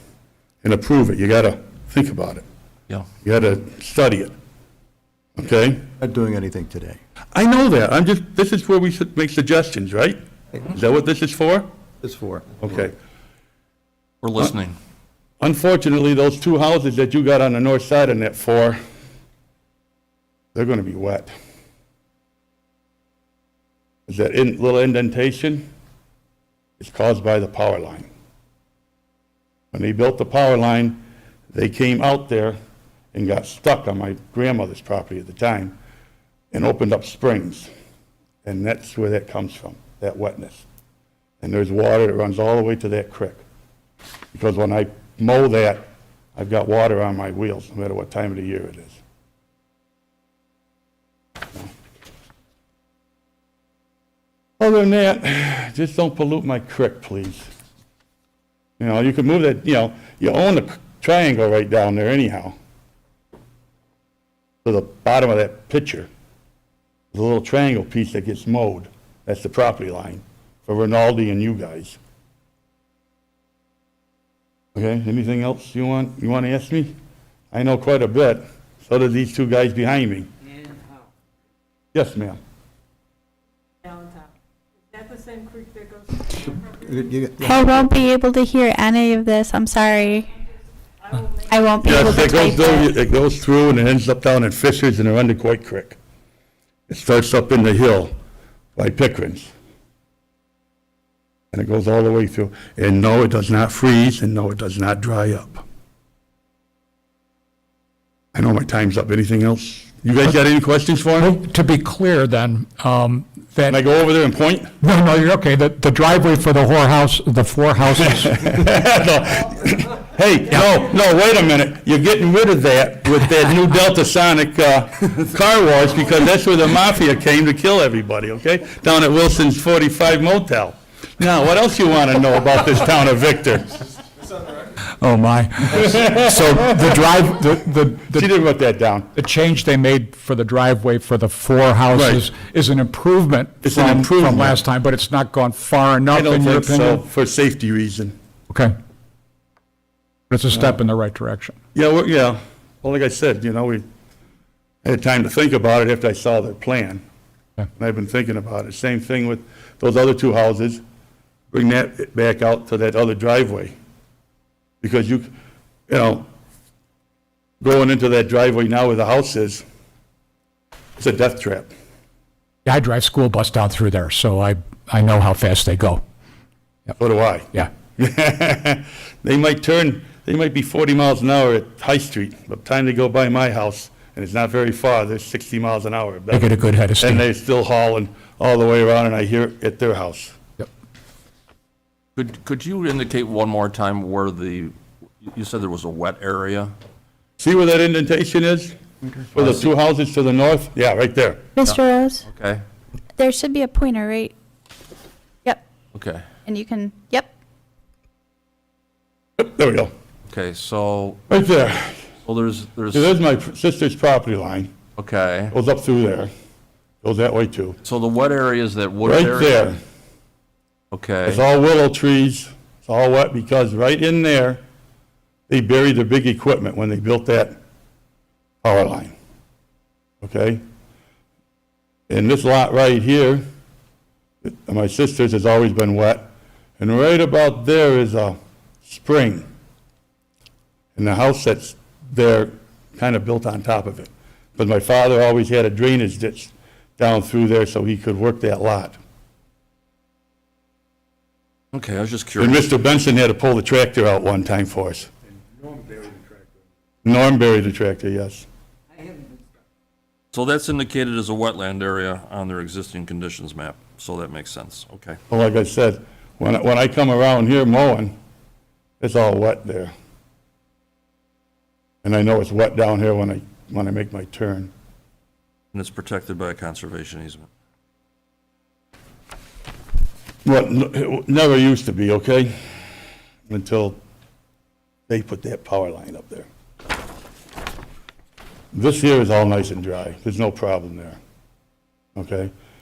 and approve it. You gotta think about it. Yeah. You gotta study it, okay? Not doing anything today. I know that, I'm just, this is where we should make suggestions, right? Is that what this is for? It's four. Okay. We're listening. Unfortunately, those two houses that you got on the north side of net four, they're gonna be wet. Is that in, little indentation? It's caused by the power line. When they built the power line, they came out there and got stuck on my grandmother's property at the time and opened up springs. And that's where that comes from, that wetness. And there's water that runs all the way to that creek because when I mow that, I've got water on my wheels, no matter what time of the year it is. Other than that, just don't pollute my creek, please. You know, you could move that, you know, you own the triangle right down there anyhow. To the bottom of that picture, the little triangle piece that gets mowed, that's the property line for Rinaldi and you guys. Okay, anything else you want, you want to ask me? I know quite a bit, so do these two guys behind me. And out, Yes, ma'am. downtown. Is that the same creek that goes? to the property? I won't be able to hear any of this. I'm sorry. I will make I won't be able Yes, to it goes type it. through, it goes through and it ends up down in Fishers and around the Coit Creek. It starts up in the hill by Pickering's. And it goes all the way through. And no, it does not freeze, and no, it does not dry up. I know my time's up. Anything else? You guys got any questions for me? To be clear then, um, Can I that, go over there and point? no, no, you're okay, the the driveway for the whorehouse, the four houses, Hey, no, no, wait a minute. You're getting rid of that with that new Delta Sonic uh, car wash because that's where the mafia came to kill everybody, okay? Down at Wilson's 45 Motel. Now, what else you want to know about this town of Victor? oh my. So the drive, the, the- She the, didn't put that down. the change they made for the driveway for the four houses is an improvement It's an from, improvement. from last time, but it's not gone far I enough don't in your think so, opinion? for safety reason. Okay. But it's a step in the right direction. Yeah, well, yeah. Well, like I said, you know, we had time to think about it after I saw their plan. Yeah. And I've been thinking about it. Same thing with those other two houses. Bring that back out to that other driveway. Because you, you know, going into that driveway now where the house is, it's a death trap. Yeah, I drive school bus down through there, so I, I know how fast they go. So do I. Yeah. They might turn, they might be 40 miles an hour at High Street. By the time they go by my house, and it's not very far, they're 60 miles an hour. They get a good head of steam. And they're still hauling all the way around, and I hear it at their house. Yep. Could, could you indicate one more time where the, you said there was a wet area? See where that indentation is? For the two houses to the north? Yeah, right there. Mr. Rose, Okay, there should be a pointer, right? Yep, okay, and you can, yep. Yep, There we go. okay, so, Right there. well, there's, there's, See, There's my sister's property line. okay. Goes up through there. Goes that way too. So the wet area is that wooded Right area? there. It's Okay, all willow trees. It's all wet because right in there, they buried their big equipment when they built that power line. Okay? And this lot right here, my sister's has always been wet. And right about there is a spring. And the house that's there kind of built on top of it. But my father always had a drainage ditch down through there so he could work that lot. okay, I was just And curious. Mr. Benson had to pull the tractor out one time for us. Norm buried the tractor. Norm buried the tractor, yes. So that's indicated as a wetland area on their existing conditions map, so that makes sense, okay. Well, like I said, when, I- when I come around here mowing, it's all wet there. And I know it's wet down here when I, when I make my turn. And it's protected by a conservation easement. What, n- it never used to be, okay? Until they put that power line up there. This here is all nice and dry, there's no problem there, okay?